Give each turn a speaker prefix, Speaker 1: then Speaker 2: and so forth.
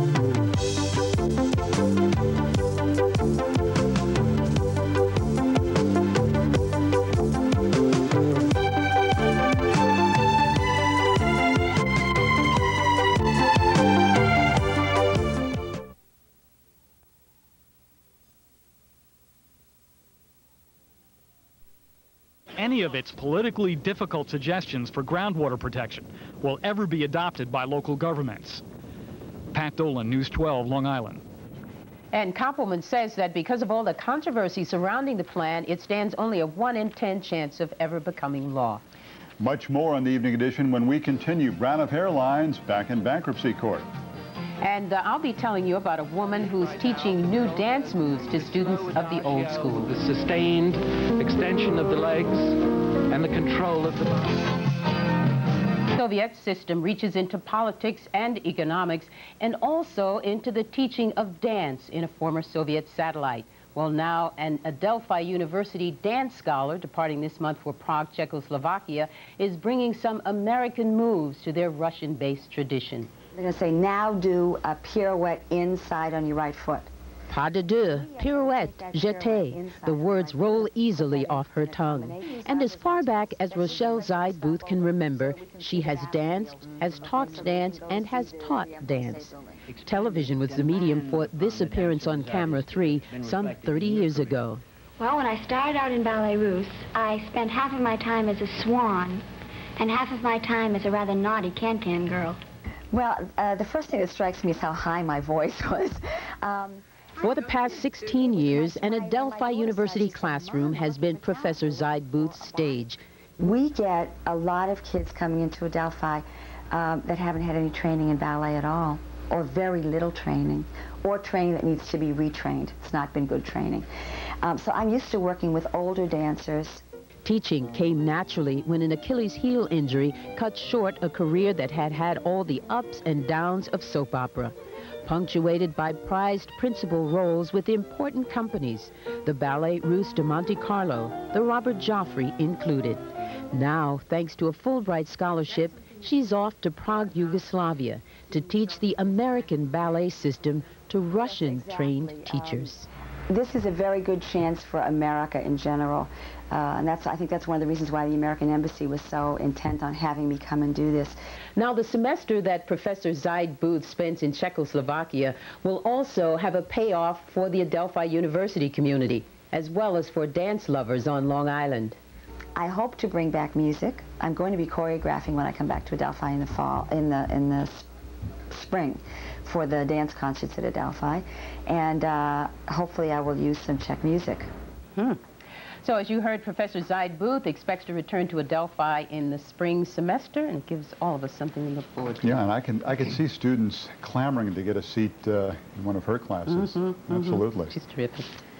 Speaker 1: Of its politically difficult suggestions for groundwater protection will ever be adopted by local governments. Pat Dolan, News 12, Long Island.
Speaker 2: And Koppelman says that because of all the controversy surrounding the plan, it stands only a 1 in 10 chance of ever becoming law.
Speaker 3: Much more on the evening edition when we continue Brown Braniff Airlines back in bankruptcy court.
Speaker 2: And uh, I'll be telling you about a woman who's teaching new dance moves to students of the old school.
Speaker 4: The sustained extension of the legs and the control of the body.
Speaker 2: Soviet system reaches into politics and economics and also into the teaching of dance in a former Soviet satellite. Well, now an Adelphi University dance scholar departing this month for Prague, Czechoslovakia, is bringing some American moves to their Russian-based tradition.
Speaker 5: They're going to say, now do a pirouette inside on your right foot.
Speaker 2: Pas de deux, pirouette, jeté. The words roll easily off her tongue. And as far back as Rochelle Zide Booth can remember, she has danced, has taught dance, and has taught dance. Television was the medium for this appearance on Camera 3 some 30 years ago.
Speaker 6: Well, when I started out in Ballet Russe, I spent half of my time as a swan and half of my time as a rather naughty can-can girl.
Speaker 5: Well, uh, the first thing that strikes me is how high my voice was. Um,
Speaker 2: for the past 16 years, an Adelphi University classroom has been Professor Zide Booth's stage.
Speaker 5: We get a lot of kids coming into Adelphi um, that haven't had any training in ballet at all, or very little training, or training that needs to be retrained. It's not been good training. Um, so I'm used to working with older dancers.
Speaker 2: Teaching came naturally when an Achilles heel injury cut short a career that had had all the ups and downs of soap opera punctuated by prized principal roles with important companies, the Ballet Russe de Monte Carlo, the Robert Joffrey included. Now, thanks to a Fulbright scholarship, she's off to Prague, Yugoslavia, to teach the American ballet system to Russian-trained teachers.
Speaker 5: This is a very good chance for America in general uh, and that's, I think that's one of the reasons why the American Embassy was so intent on having me come and do this.
Speaker 2: Now, the semester that Professor Zide Booth spent in Czechoslovakia will also have a payoff for the Adelphi University community, as well as for dance lovers on Long Island.
Speaker 5: I hope to bring back music. I'm going to be choreographing when I come back to Adelphi in the fall, in the, in the spring for the dance concerts at Adelphi. And uh, hopefully I will use some Czech music.
Speaker 2: Hmm. So as you heard, Professor Zide Booth expects to return to Adelphi in the spring semester and gives all of us something to look forward to.
Speaker 3: Yeah, and I can I can see students clamoring to get a seat uh, in one of her classes. Mm -hmm, Absolutely.
Speaker 2: Mm -hmm. She's terrific.